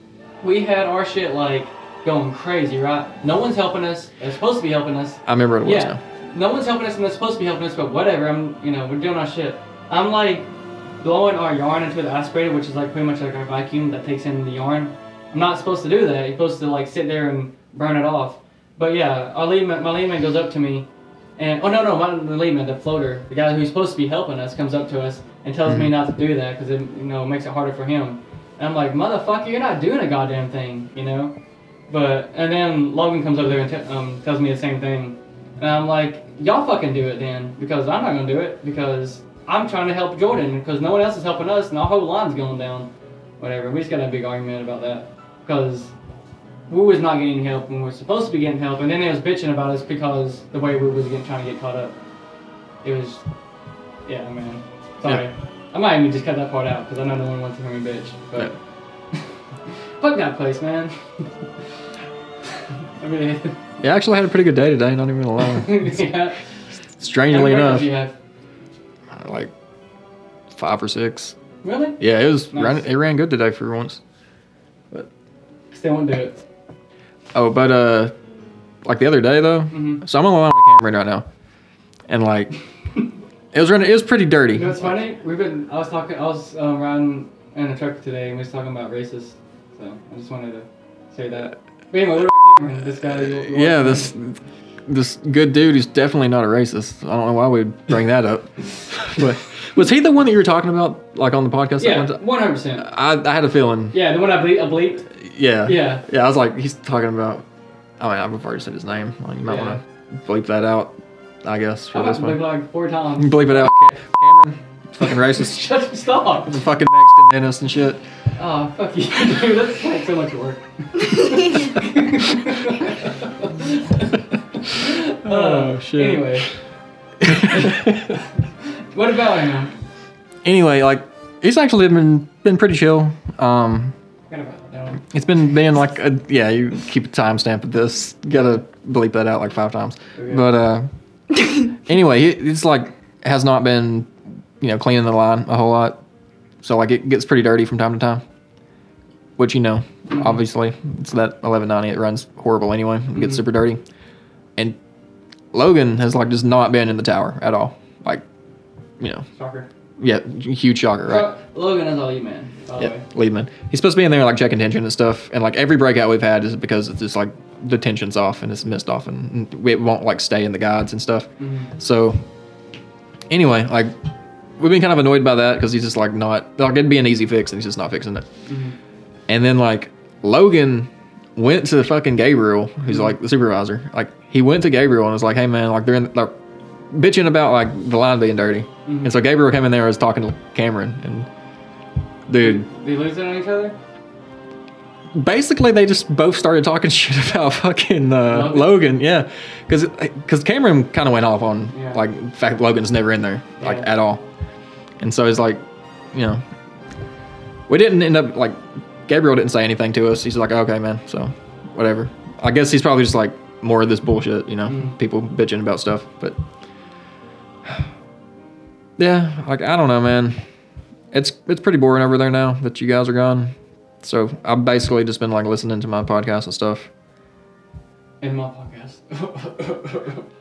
we had our shit like going crazy, right? No one's helping us. They're supposed to be helping us. I remember what it was Yeah. No one's helping us and they're supposed to be helping us, but whatever. I'm, you know, we're doing our shit. I'm like blowing our yarn into the aspirator, which is like pretty much like our vacuum that takes in the yarn. I'm not supposed to do that. You're supposed to like sit there and burn it off. But yeah, our lead man, my lead man goes up to me, and oh no no, my the lead man, the floater, the guy who's supposed to be helping us, comes up to us and tells Mm-hmm. me not to do that because it you know makes it harder for him. And I'm like, motherfucker, you're not doing a goddamn thing, you know. But and then Logan comes over there and t- um, tells me the same thing, and I'm like, y'all fucking do it then, because I'm not gonna do it because I'm trying to help Jordan because no one else is helping us and our whole line's going down. Whatever. We just got a big argument about that because we was not getting help when we were supposed to be getting help, and then they was bitching about us because the way we was getting, trying to get caught up. It was, yeah, man. Sorry, Yeah. I might even just cut that part out because I know no one wants to hear me bitch, but. Fuck that place, man. I mean, yeah. Yeah, I actually had a pretty good day today, not even gonna lie. yeah. Strangely How many records enough, you have? like five or six. Really? Yeah, it was Nice. ran, it ran good today for once. Still won't do it. Oh, but uh, like the other day though, Mhm. so I'm on the line with Cameron right now, and like it was running, it was pretty dirty. You know what's funny? We've been. I was talking. I was um, riding in a truck today, and we was talking about racist. So I just wanted to say that. But anyway, what about Cameron? This guy. you- you Yeah, want- this this good dude who's definitely not a racist. I don't know why we'd bring that up. but was he the one that you were talking about, like on the podcast? that Yeah, one time? one hundred percent. I, I had a feeling. Yeah, the one I bleep, I bleeped. Yeah. Yeah. Yeah. I was like, he's talking about. I mean, I've already said his name. Like, you might Yeah. want to bleep that out. I guess for I this was bleep one, like four times. bleep it out. Cameron, fucking racist, Shut up, stop. fucking Mexican dentist and shit. Oh, fuck you, dude. That's like so much work. Oh, shit. Uh, Anyway, what about him? anyway, like he's actually been been pretty chill. Um, Forgot about that one. it's been being like a, yeah, you keep a timestamp of this. Gotta bleep that out like five times. Okay. But uh, anyway, it, it's like has not been you know cleaning the line a whole lot, so like it gets pretty dirty from time to time. Which you know, obviously, it's that eleven ninety. It runs horrible anyway. It gets super dirty, and Logan has like just not been in the tower at all. Like, you know, Shocker. yeah, huge shocker, right? So, Logan, that's all you, man. By the Yeah, way. Liebman. He's supposed to be in there like checking tension and stuff. And like every breakout we've had is because it's just like the tension's off and it's missed off and we- it won't like stay in the guides and stuff. So anyway, like we've been kind of annoyed by that because he's just like not like it'd be an easy fix and he's just not fixing it. And then like Logan went to fucking Gabriel, who's like the supervisor. Like he went to Gabriel and was like, "Hey man, like they're in like bitching about like the line being dirty." And so Gabriel came in there and was talking to Cameron and dude They lose it on each other? basically they just both started talking shit about fucking uh, Logan? Logan. yeah, because because Cameron kind of went off on Yeah. like the fact that Logan's never in there like Yeah. at all, and so it's like, you know, we didn't end up like Gabriel didn't say anything to us. He's like, okay, man, so whatever. I guess he's probably just like more of this bullshit, you know, people bitching about stuff, but yeah, like I don't know, man. It's it's pretty boring over there now that you guys are gone. So I've basically just been like listening to my podcast and stuff. In my podcast.